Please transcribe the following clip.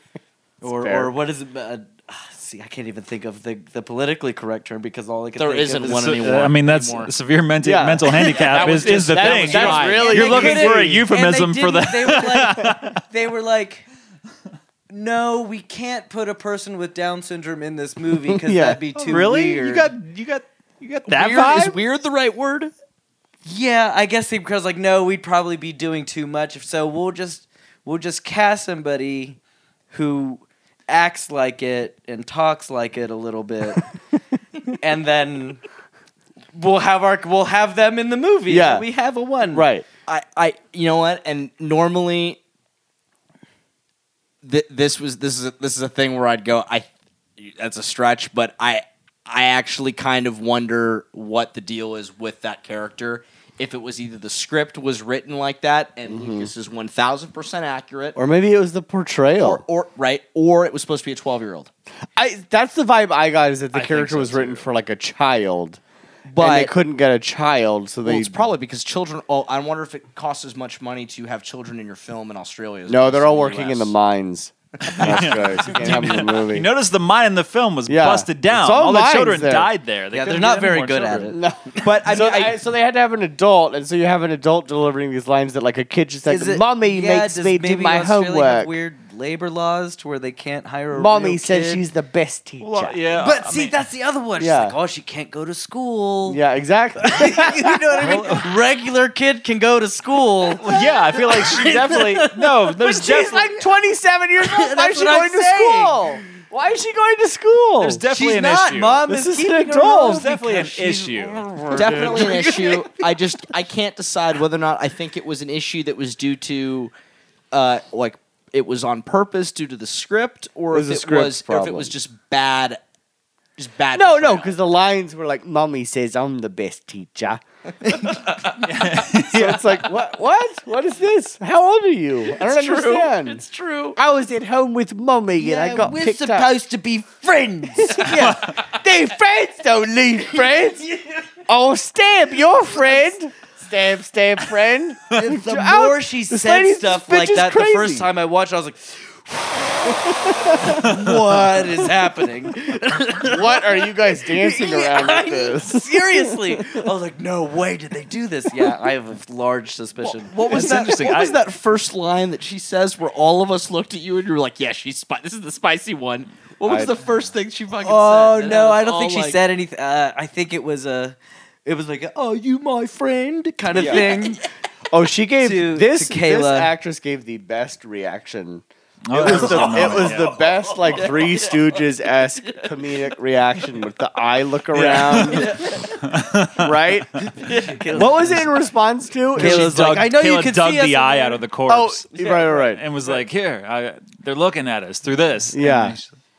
or fair. or what is it? Uh, see, I can't even think of the, the politically correct term because all I can There think isn't of is one So, uh, anymore. I mean, that's Anymore. severe mental Yeah. mental handicap That was is, is just- the that thing. was just That's really- And you're they looking couldn't- for a and they euphemism for didn't. that. They were like, they were like, no, we can't put a person with Down syndrome in this movie because Yeah. that'd be too weird. you got you got that weird, vibe. Is weird the right word? Yeah, I guess they because like no, we'd probably be doing too much. If so, we'll just we'll just cast somebody who acts like it and talks like it a little bit, and then we'll have our we'll have them in the movie. Yeah. we have a one Right. I, I, you know what? And normally, th- this was this is a, this is a thing where I'd go. I that's a stretch, but I I actually kind of wonder what the deal is with that character. If it was either the script was written like that, and Lucas is one thousand percent accurate, Mm-hmm. Or maybe it was the portrayal. or, or right, or it was supposed to be a twelve year old. I that's the vibe I got is that the think character so, was written for like a child, but they But- couldn't get a child, so they. Well, it's probably because children. Oh, I wonder if it costs as much money to have children in your film in Australia. As it no, does they're all the working in US. the mines. That's right. You can't have them in the movie. You notice the mine in the film was Yeah. busted down. It's all All, the mines children there. died there. They Yeah, they're couldn't not get any very more good at children. it. no, but I so, mean, I, so they had to have an adult, and so you have an adult delivering these lines that like a kid just like, Is it- "Mommy yeah, makes does me do maybe my Australia Have homework. weird labor laws to where they can't hire. A Mommy real says kid. she's the best teacher." Well, uh, yeah, But I see, mean, that's the other one. Yeah. She's like, oh, she can't go to school. yeah, exactly. you know what I mean? Regular kid can go to school. yeah. I feel like she definitely no. There's She's definitely like 27 years old. Why is That's she what going I'm to saying. school? Why is she going to school? there's definitely She's an not, issue. Mom. This is is an keeping her adult. old There's definitely an because she's- issue. definitely an issue. I just I can't decide whether or not I think it was an issue that was due to uh like it was on purpose due to the script or It was if a it script was or if problem. it was just bad just bad No, no, portrayal. because the lines were like, "Mommy says I'm the best teacher." so it's like, what? What? What is this? How old are you? I don't understand. It's true. I was at home with mommy and I got we're picked up. supposed to be friends. yeah, they friends don't leave friends. Oh, stab your friend. Stab, stab, friend. the Ouch. more she This said lady's- stuff this bitch like is that, the crazy. first time I watched, I was like, what is happening? What are you guys dancing around I- with this? Seriously, I was like, no way, did they do this? Yeah, I have a large suspicion. What was That's that? interesting. What was I- that first line that she says? Where all of us looked at you and you were like, "Yeah, she's spi- this is the spicy one." What was I- the first thing she fucking Oh said? And no, was I don't all think she like- said anything. Uh, I think it was a, it was like, a, oh, you my friend kind of Yeah. thing. Oh, she gave To- this, to this Kayla. actress gave the best reaction. Oh, It was the, awesome. it was Yeah. the best like Three Stooges esque comedic reaction with the eye look around, right? What was it in response to? It Kayla's was like, I know you Kayla can dug see us the in eye there. out of the oh, corpse right, right, right. and was like, "Here, I, they're looking at us through this." And Yeah. she-